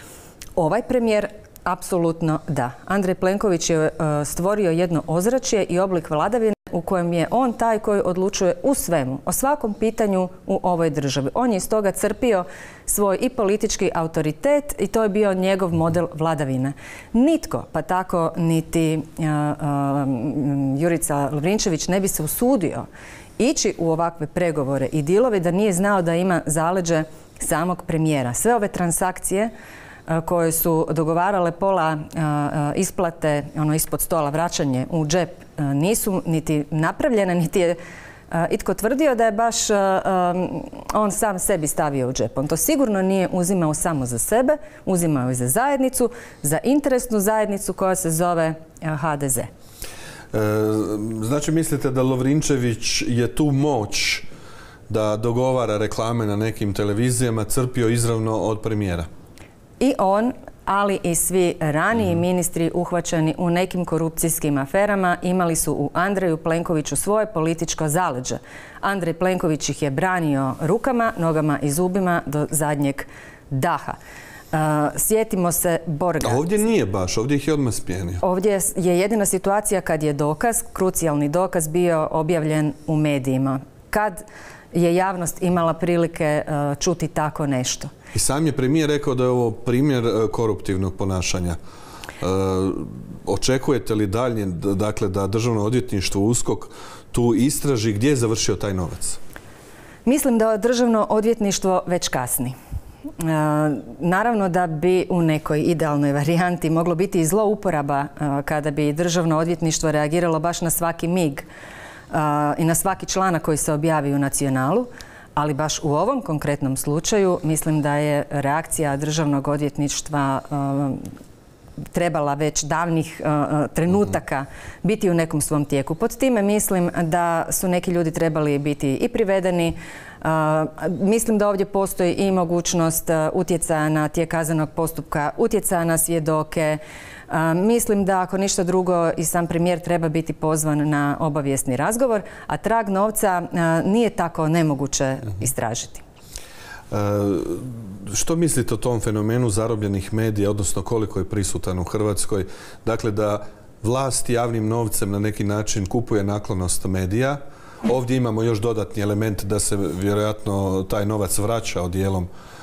ovaj premijer apsolutno da. Andrej Plenković je e, stvorio jedno ozračje i oblik vladavine u kojem je on taj koji odlučuje u svemu, o svakom pitanju u ovoj državi. On je iz toga crpio svoj i politički autoritet i to je bio njegov model vladavine. Nitko, pa tako niti e, e, Jurica Lovrinčević ne bi se usudio ići u ovakve pregovore i dilove da nije znao da ima zaleđe samog premijera. Sve ove transakcije e, koje su dogovarale pola e, e, isplate, ono ispod stola, vraćanje u džep, nisu niti napravljene, niti je itko tvrdio da je baš on sam sebi stavio u džep. On to sigurno nije uzimao samo za sebe, uzimao i za zajednicu, za interesnu zajednicu koja se zove HDZ. E, znači mislite da Lovrinčević je tu moć da dogovara reklame na nekim televizijama crpio izravno od premijera? I on, ali i svi raniji mhm. ministri uhvaćeni u nekim korupcijskim aferama imali su u Andreju Plenkoviću svoje političko zaleđe. Andrej Plenković ih je branio rukama, nogama i zubima do zadnjeg daha. Sjetimo se Borga. A ovdje nije baš, ovdje ih je odmah spijenio. Ovdje je jedina situacija kad je dokaz, krucijalni dokaz bio objavljen u medijima. Kad je javnost imala prilike čuti tako nešto. I sam je premijer rekao da je ovo primjer koruptivnog ponašanja. očekujete li dalje dakle, da državno odvjetništvo USKOK tu istraži gdje je završio taj novac? Mislim da državno odvjetništvo već kasni. Naravno da bi u nekoj idealnoj varijanti moglo biti i zlouporaba kada bi državno odvjetništvo reagiralo baš na svaki mig i na svaki članak koji se objavi u nacionalu, ali baš u ovom konkretnom slučaju mislim da je reakcija državnog odvjetništva trebala već davnih trenutaka biti u nekom svom tijeku. Pod time mislim da su neki ljudi trebali biti i privedeni, Mislim da ovdje postoji i mogućnost utjecaja na tijek kaznenog postupka, utjecaja na svjedoke. Mislim da ako ništa drugo i sam premijer treba biti pozvan na obavijesni razgovor, a trag novca nije tako nemoguće mhm. istražiti. Što mislite o tom fenomenu zarobljenih medija, odnosno koliko je prisutan u Hrvatskoj? Dakle, da vlast javnim novcem na neki način kupuje naklonost medija, Ovdje imamo još dodatni element da se vjerojatno taj novac vraća dijelom